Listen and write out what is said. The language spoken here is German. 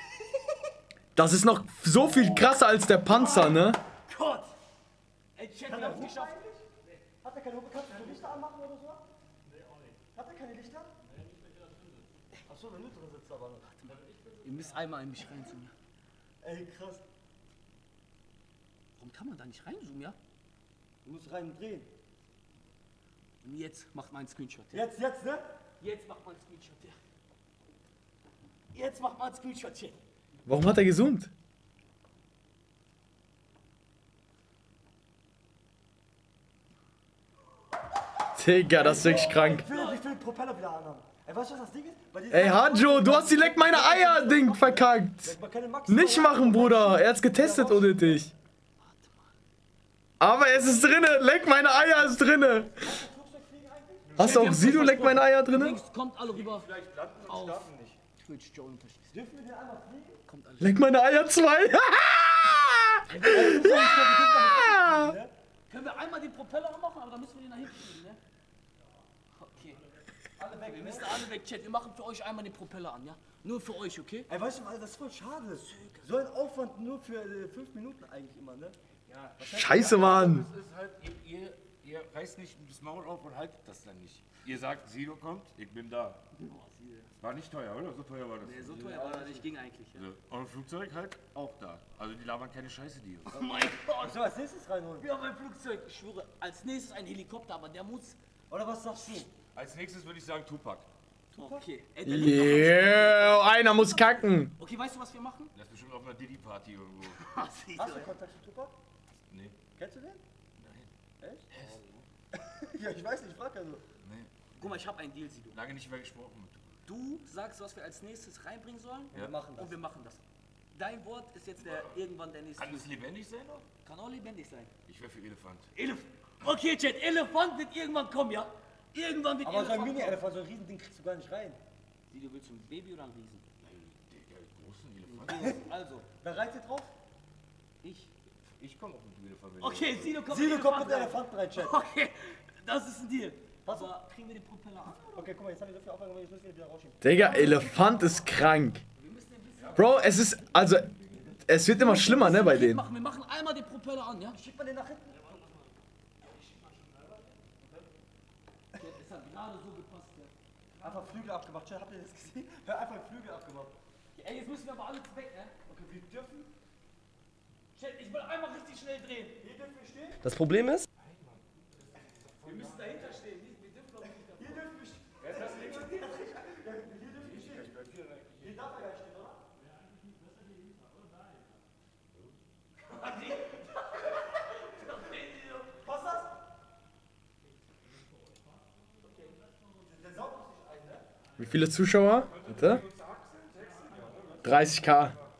Das ist noch so viel krasser als der Panzer, ne? Gott. Ey, Chat, wir haben es geschafft. Hat er keine Hupe? Kannst du Lichter anmachen oder so? Nee, auch nicht. Hat er keine Lichter? Achso, wenn du drin sitzt, aber noch. Ihr müsst einmal in mich reinzoomen, ja. Ey, krass. Warum kann man da nicht reinzoomen, ja? Du musst rein drehen. Und jetzt macht man einen Screenshot, ja. Jetzt, jetzt, ne? Jetzt macht man einen Screenshot, ja. Jetzt macht man einen Screenshot, Chat. Warum hat er gezoomt? Digga, das ist wirklich krank. Ich will, ich will den Propeller wieder anhaben. Ey, weißt du, was das Ding ist? Ey, Hajo, du hast die Leck meine Eier-Ding verkackt. Nicht machen, Bruder. Er hat's getestet ohne dich. Aber es ist drinne. Leck meine Eier ist drinne. Hast du auch Sido Leck meine Eier drinne? Links kommt alle rüber. Auf Twitch, Joe unterstützt. Dürfen wir den einmal fliegen? Kommt alle. Leck meine Eier zwei. ja! Können wir einmal den Propeller anmachen, aber dann müssen wir den nach hinten schieben, ne? Okay. Alle weg. Wir müssen alle weg, Chat. Wir machen für euch einmal den Propeller an, ja? Nur für euch, okay? Ey, weißt du, das ist voll schade. So ein Aufwand nur für äh, fünf Minuten eigentlich immer, ne? Scheiße, Mann. Es ist halt, ihr, ihr, ihr reißt nicht das Maul auf und haltet das dann nicht. Ihr sagt, Sido kommt, ich bin da. War nicht teuer, oder? So teuer war das. So teuer war das nicht, ging eigentlich, ja. So. Und Flugzeug halt auch da. Also die labern keine Scheiße, die Jungs. Oh mein Gott. So, als nächstes reinholen. Wir haben ein Flugzeug. Ich schwöre, als nächstes ein Helikopter, aber der muss. Oder was sagst du? Als nächstes würde ich sagen Tupac. Okay. Ey, Yeah, einer muss kacken. Okay, weißt du, was wir machen? Das ist bestimmt auf einer Diddy-Party irgendwo. Hast du Kontakt zu Tupac? Nee. Kennst du den? Nein. Echt? ja, ich weiß nicht, ich frag ja so. Guck mal, ich habe einen Deal, Sido. Lange nicht mehr gesprochen mit Tupac. Du sagst, was wir als nächstes reinbringen sollen. Ja. Wir machen das. Und wir machen das. Dein Wort ist jetzt der irgendwann der nächste. Kann es lebendig sein noch? Kann auch lebendig sein. Ich wäre für Elefant. Elef okay, Chat, Elefant wird irgendwann kommen, ja? Irgendwann wird Aber so ein Elefant. Mini-Elefant, so ein Riesending kriegst du gar nicht rein. Sido, willst du ein Baby oder ein Riesen? Digga, großen Elefant. Also, Wer reitet drauf? ich. Ich komme auch mit dem Elefant. wenn Okay, Sido kommt mit kommt mit rein. Elefanten rein, Chat. Okay, das ist ein Deal. Pass auf. Aber kriegen wir den Propeller an? Okay, guck mal, jetzt haben wir so viel Aufwand, jetzt müssen wir wieder rausschieben. Digga, Elefant ist krank. Bro, es ist, also, es wird immer schlimmer, ne, bei denen. Machen, wir machen einmal den Propeller an, ja? Schiebt man den nach hinten? gerade so gepasst, ja. Einfach Flügel abgemacht. Chat, habt ihr das gesehen? Hör einfach Flügel abgemacht. Ey, jetzt müssen wir aber alle weg, ne? Okay, wir dürfen. Ich will einmal richtig schnell drehen. Hier dürfen wir stehen. Das Problem ist, Wir müssen dahinter stehen. Wir dürfen doch nicht Hier dürfen wir stehen. Hier dürfen wir stehen. Hier darf er gar nicht stehen, oder? Passt das? Der saugt uns nicht ein, ne? Wie viele Zuschauer? Bitte? 30k.